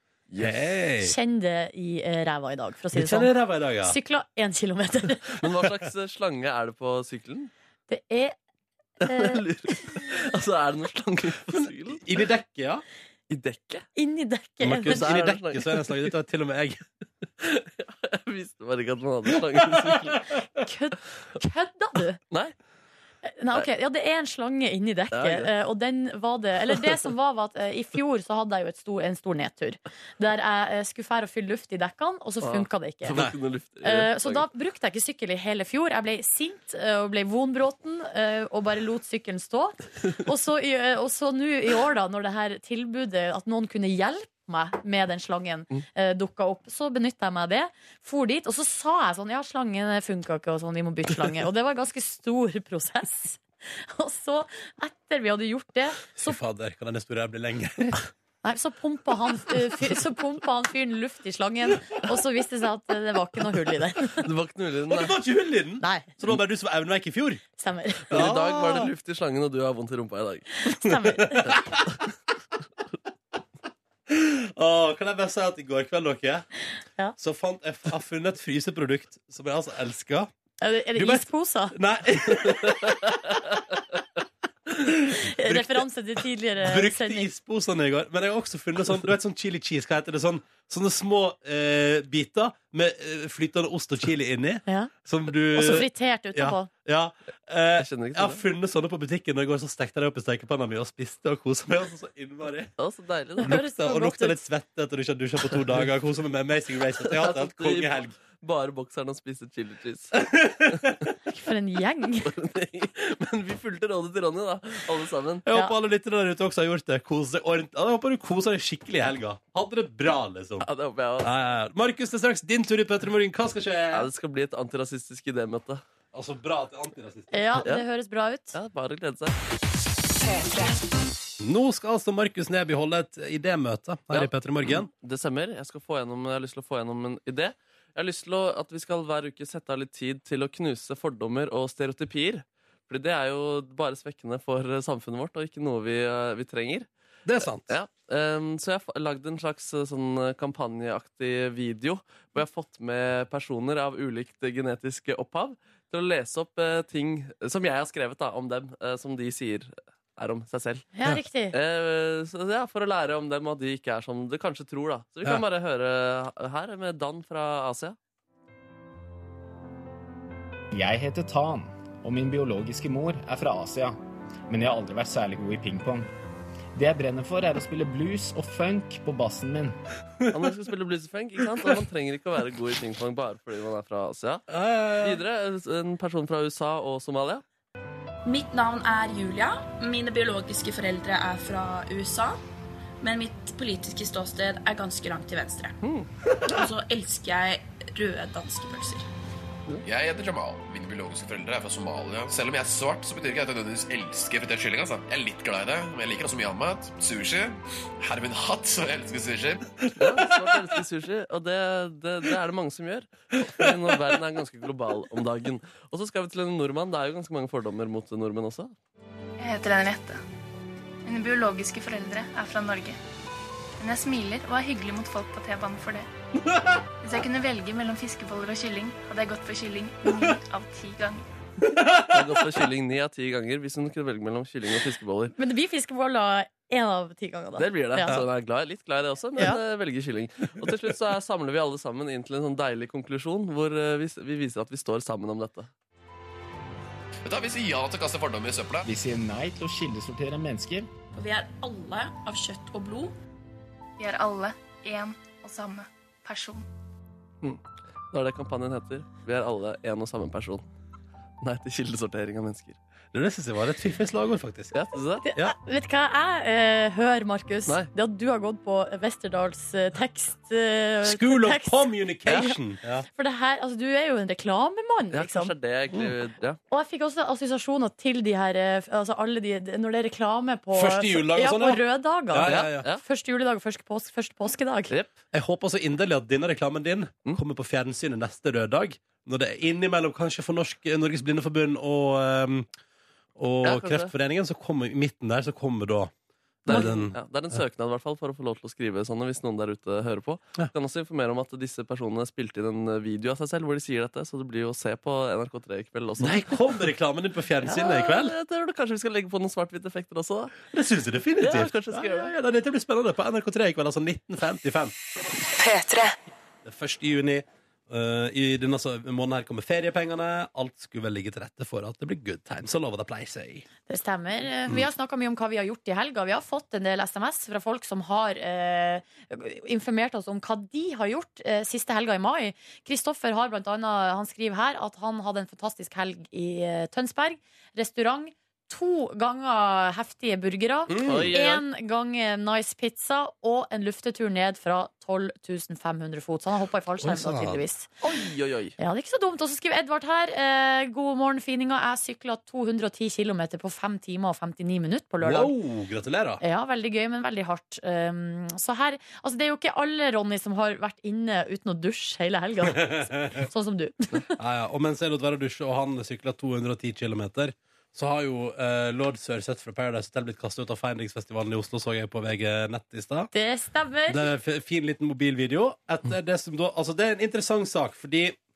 Hey. Kjenn det i eh, ræva i dag, for å si Du det sånn. kjenner ræva i dag, ja. Sykla én kilometer. Men hva slags eh, slange er det på sykkelen? Det er eh, Lurer. altså, er det noen slange på sykkelen? Inni dekket, ja. I dekket? inni dekket. Markus, der inni er det dekket så er det en slange. Dette har til og med jeg. Jeg visste bare ikke at man hadde slangesykler. Kødd, kødda du? Nei. Nei, ok, ja, Det er en slange inni dekket, Ja, ok. eh, og den var det Eller det som var, var at eh, i fjor så hadde jeg jo et stor, en stor nedtur. Der jeg eh, skulle fære og fylle luft i dekkene, og så Ah. funka det ikke. Så man kunne lufte Eh, Så da brukte jeg ikke sykkel i hele fjor. Jeg ble sint eh, og ble vonbråten eh, og bare lot sykkelen stå. Og så i- eh, og så nå i år, da, når det her tilbudet at noen kunne hjelpe meg med den slangen Mm. eh, dukka opp, så benytta jeg meg av det. For dit, og så sa jeg sånn Ja, slangen funka ikke, og sånn, vi må bytte slange. Og det var en ganske stor prosess. Og så, etter vi hadde gjort det, Fy fader, kan denne historien her bli lenge? Nei, så pumpa han, eh, fyr, så pumpa han fyren luft i slangen, og så viste det seg at eh, det var ikke noe hull i den. Det var ikke noe mulig. Og det Nei. var ikke hull i den! Nei, Så det var bare du som var evneveik i fjor? stemmer. Men i dag var det luft i slangen, og du har vondt i rumpa i dag. stemmer. Åh, kan jeg bare si at i går kveld, dere, Ja. så fant jeg, jeg har funnet et fryseprodukt som jeg altså elsker. Er det, er Du det vet- isposer? Nei, Referanse til tidligere brukte sending. isposene i går. Men jeg har også funnet sånn, du vet sånn chili cheese, hva heter det? Sånn, sånne små eh, biter med eh, flytende ost og chili inni. Ja. Som du Og så fritert utenpå. Eh, Ja. Eh, Jeg kjenner jeg ikke har til det. funnet sånne på butikken, og i går så stekte jeg det opp i stekepanna mi og spiste og kosa meg. Altså, så innmari. Å, så deilig, Det da. høres så Og godt lukta ut. litt svette etter du ikke har dusja på to dager. Kosa meg med Amazing Race. Jeg har hatt en kongehelg. Bare bokseren og spiste chili cheese. For en gjeng. Men vi fulgte rådet til Ronny, da. Alle sammen. Jeg Ja. håper alle lyttere der ute også har gjort det. Kos deg ordent- Ja, Jeg håper du koser deg skikkelig i helga. Hadde det bra, liksom. Ja, det håper jeg også. Ja, ja, ja. Markus, det er straks din tur i Petter Morgen. Hva skal skje? Ja, det skal bli et antirasistisk idémøte. Altså, bra at det er antirasist. Ja, det høres bra ut. Ja, bare å glede seg. Nå skal altså Markus Neby holde et idémøte her Ja. i Petter Morgen. Det stemmer. Jeg, skal få gjennom, jeg har lyst til å få gjennom en idé. Jeg har lyst til å, at vi skal hver uke sette av litt tid til å knuse fordommer og stereotypier. Fordi det er jo bare svekkende for eh, samfunnet vårt, og ikke noe vi, eh, vi trenger. Det er sant. Ja. ehm, så jeg har fa- lagd en slags eh, sånn eh, kampanjeaktig video hvor jeg har fått med personer av ulikt eh, genetisk eh, opphav til å lese opp eh, ting som jeg har skrevet da, om dem, eh, som de sier er om seg selv. Ja, riktig. Eh, så ja, For å lære om dem, og de ikke er som du kanskje tror. da Så vi kan Ja. bare høre eh, her med Dan fra Asia. Jeg heter Tan, og min biologiske mor er fra Asia. Men jeg har aldri vært særlig god i pingpong. Det jeg brenner for, er å spille blues og funk på bassen min. Han skal spille blues funk, ikke sant? og man trenger ikke å være god i pingpong bare fordi man er fra Asia. Videre eh, en person fra USA og Somalia. Mitt navn er Julia. Mine biologiske foreldre er fra USA. Men mitt politiske ståsted er ganske langt til venstre. Og så elsker jeg røde danske pølser. Jeg heter Jamal. Mine biologiske foreldre er fra Somalia. Selv om jeg er svart, så betyr ikke det at jeg nødvendigvis elsker fritert kylling. Altså. Jeg er litt glad i det, men jeg liker også mye annet. Sushi. Hervin Hatt, så jeg elsker sushi. Ja, svart elsker sushi, og det, det, det er det mange som gjør. Fordi nå- Verden er ganske global om dagen. Og så skal vi til en nordmann. Det er jo ganske mange fordommer mot nordmenn også. Jeg heter Henriette. Mine biologiske foreldre er fra Norge. Men jeg smiler og er hyggelig mot folk på T-banen for det. Hvis jeg kunne velge mellom fiskeboller og kylling, hadde jeg gått for kylling ni av ti ganger. Jeg har gått for kylling ni av ti ganger hvis hun kunne velge mellom kylling og fiskeboller. Men det blir fiskeboller én av ti ganger, Det da. blir det. Ja. Så hun er glad, litt glad i det også, men Ja. eh, velger kylling. Og til slutt så er, samler vi alle sammen inn til en sånn deilig konklusjon hvor eh, vi, s- vi viser at vi står sammen om dette. Vet du hva, vi sier ja til å kaste fordommer i søpla. Vi sier nei til å kildesortere mennesker. Og vi er alle av kjøtt og blod. Vi er alle én og samme person. Det er det kampanjen heter. Vi er alle en og samme person. Nei til kildesortering av mennesker. Det, det syns jeg var et fiffig slagord, faktisk. Ja, synes jeg. Ja. Vet du hva jeg eh, hører, Markus? Nei. Det at du har gått på Westerdals eh, tekst... Eh, School of tekst. Communication. Ja. For det her, altså, du er jo en reklamemann, Ja, liksom. kanskje det er egentlig ja. Og jeg fikk også assosiasjoner til de her eh, f- altså alle de, de- Når det er reklame på Første juledag og ja, sånn, på ja. røde dager. Ja, ja, ja. Ja. Første juledag og første, pås første påskedag. Jepp. Jeg håper så inderlig at denne reklamen din Mm. kommer på fjernsynet neste røddag. Når det er innimellom kanskje for Norsk, Norges Blindeforbund og, ehm, og Ja, kanskje. Kreftforeningen, så kommer i midten der, så kommer da Det er, den ja, det er en søknad i hvert fall for å få lov til å skrive sånne hvis noen der ute hører på. Ja. Kan også informere om at disse personene spilte inn en eh, video av seg selv hvor de sier dette, så det blir jo å se på NRK3 i kveld også. Nei, kommer reklamen din på fjernsynet i kveld? Ja, jeg tror det. Kanskje vi skal legge på noen svart-hvitt-effekter også? da. Det syns jeg definitivt. Ja, kanskje jeg skal gjøre det. Ja, ja, ja, dette blir spennende på NRK3 i kveld, altså 1955. Det er 1. juni. Eh, I denne så- måneden her kommer feriepengene. Alt skulle vel ligge til rette for at det blir good times. Så lover det pleier seg. Det stemmer. Eh, Vi har snakka mye om hva vi har gjort i helga. Vi har fått en del SMS fra folk som har eh, informert oss om hva de har gjort eh, siste helga i mai. Kristoffer har blant annet, han skriver her at han hadde en fantastisk helg i eh, Tønsberg. Restaurant. To ganger heftige burgere. Oi, oi, oi. Én gang nice pizza og en luftetur ned fra 12 500 fot. Så han har hoppa i Oi, fallskjerm, sann. da, tydeligvis. Oi, oi, oi. Ja, det er ikke så dumt. Og så skriver Edvard her. Eh, God morgen, fininga. Jeg sykla 210 km på 5 timer og 59 minutter på lørdag. Wow, gratulerer. Ja, veldig gøy, men veldig hardt. Um, så her Altså, det er jo ikke alle, Ronny, som har vært inne uten å dusje hele helga. sånn som du. Ja, ja. Og mens jeg lot være å dusje, og han sykla 210 km, så har jo eh, lord Sørseth fra Paradise Hotel blitt kasta ut av Feindingsfestivalen i Oslo, så jeg på VG nett i stad. Det stemmer. Det er en f- fin liten mobilvideo. Etter det, som da, altså det er en interessant sak, fordi